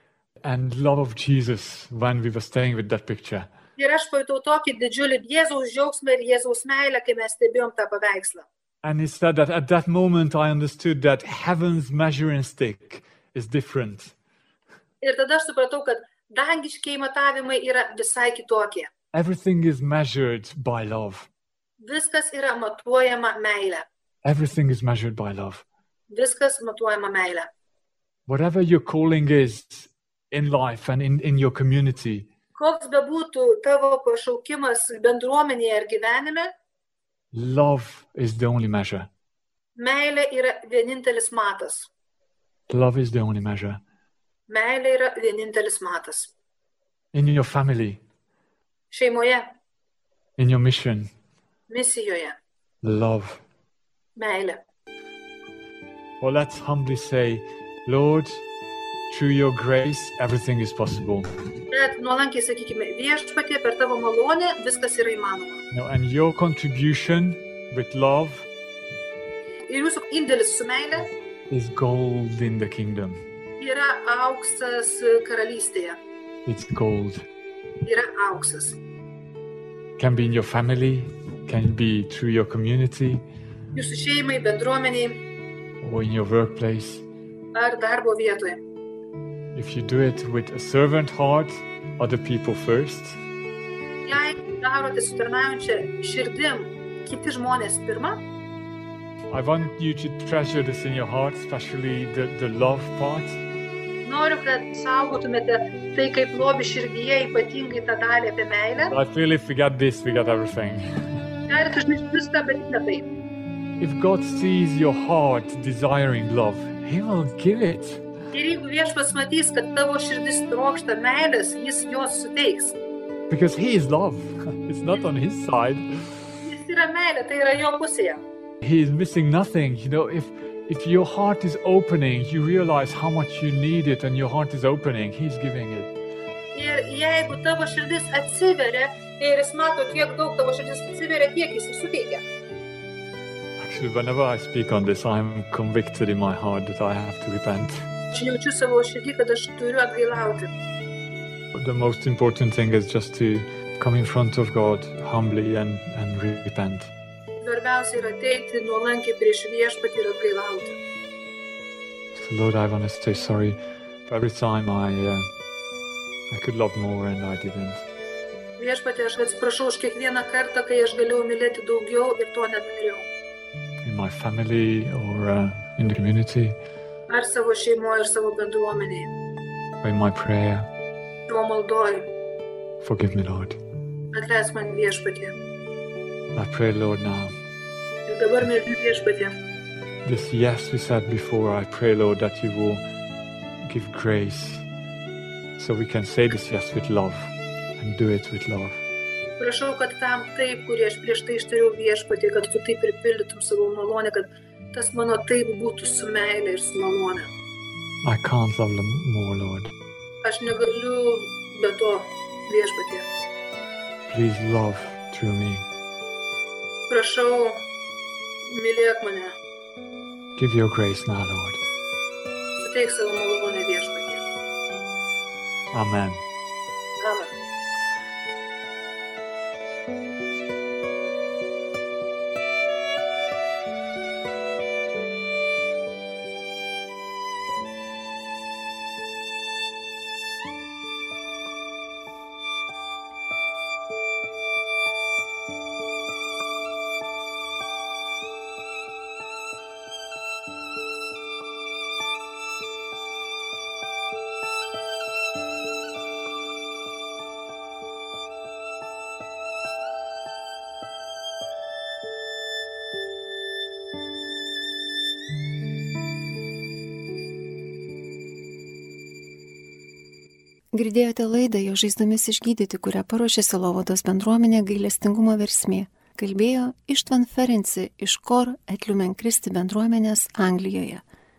and love of Jesus when we were staying with that picture. Ir aš pajutau tokį didžiulį Jėzaus džiaugsmą ir Jėzaus meilę, kai mes stebėjom tą paveikslą. And he said that at that moment I understood that heaven's measuring stick is different. Ir tada aš supratau, kad dangiškiai matavimai yra visai kitokie. Everything is measured by love. Viskas yra matuojama meilė. Everything is measured by love. Viskas matuojama meilė. Whatever your calling is in life and in, in your community, Koks bebūtų tavo pašaukimas bendruomenėje ar gyvenime, love is the only measure. Meilė yra vienintelis matas. Love is the only measure. Meilė yra vienintelis matas. In your family, Šeimoje, in your mission, misijoje, love. meilė. Or let's humbly say, Lord, through your grace, everything is possible. Bet nuolankiai sakykime, viešpatie per tavo malonę viskas yra įmanoma. You know, and your contribution with love Ir jūsų indėlis su meilė is gold in the kingdom. yra auksas karalystėje. It's gold. Yra auksas. Can be in your family, can be through your community Jūsų šeimai, bendruomeniai or in your workplace. ar darbo vietoje. If you do it with a servant heart, other people first, Jei darote su tarnaujančia širdim, kiti žmonės pirmą, I want you to treasure this in your heart, especially the, the love part. noriu, kad saugotumėte tai kaip lobi širdyje, ypatingai tą dalį apie meilę. I feel if we got this, we got everything. Galite užmiršti viską, bet ne tai. If God sees your heart desiring love, He will give it. Ir jeigu viešpas matys, kad tavo širdis trokšta meilės, jis jos suteiks. Because He is love. It's not on His side. Jis yra meilė, tai yra jo pusėje. He is missing nothing. You know, if if your heart is opening, you realize how much you need it and your heart is opening, He's giving it. Ir jeigu tavo širdis atsiveria ir jis mato, kiek daug tavo širdis atsiveria, tiek jis ir suteikia. Actually, whenever I speak on this, I'm convicted in my heart that I have to repent. Aš jaučiu savo širdį, kad aš turiu atgailauti. The most important thing is just to come in front of God humbly and, and repent. Svarbiausia yra ateiti nuolankiai prieš viešpatį ir atgailauti. So Lord, I want to say sorry for every time I uh, I could love more and I didn't. Viešpatį aš atsiprašau už kiekvieną kartą, kai aš galėjau mylėti daugiau ir to nedariau. in my family or uh, in the community, Ar savo šeimoje, ar savo bendruomenėje. or in my prayer. Tuo maldoju, Forgive me, Lord. atleis man viešpatį. I pray, Lord, now. Ir dabar mėgiu viešpatį. This yes we said before, I pray, Lord, that you will give grace so we can say this yes with love and do it with love. Prašau, kad tam taip, kurį aš prieš tai ištariau viešpatį, kad tu taip pripildytum savo malonę, kad tas mano taip būtų su meilė ir su malonė. I can't love them more, Lord. Aš negaliu be to viešpatį. Please love through me. Prašau, mylėk mane, Give your grace now, Lord. suteik savo malonę viešpatį. Amen. Amen. Girdėjote laidą jo žaizdomis išgydyti, kurią paruošė Silovados bendruomenė gailestingumo versmė. Kalbėjo Ištvan Ferenci iš Kor Etliumen Kristi bendruomenės Anglijoje.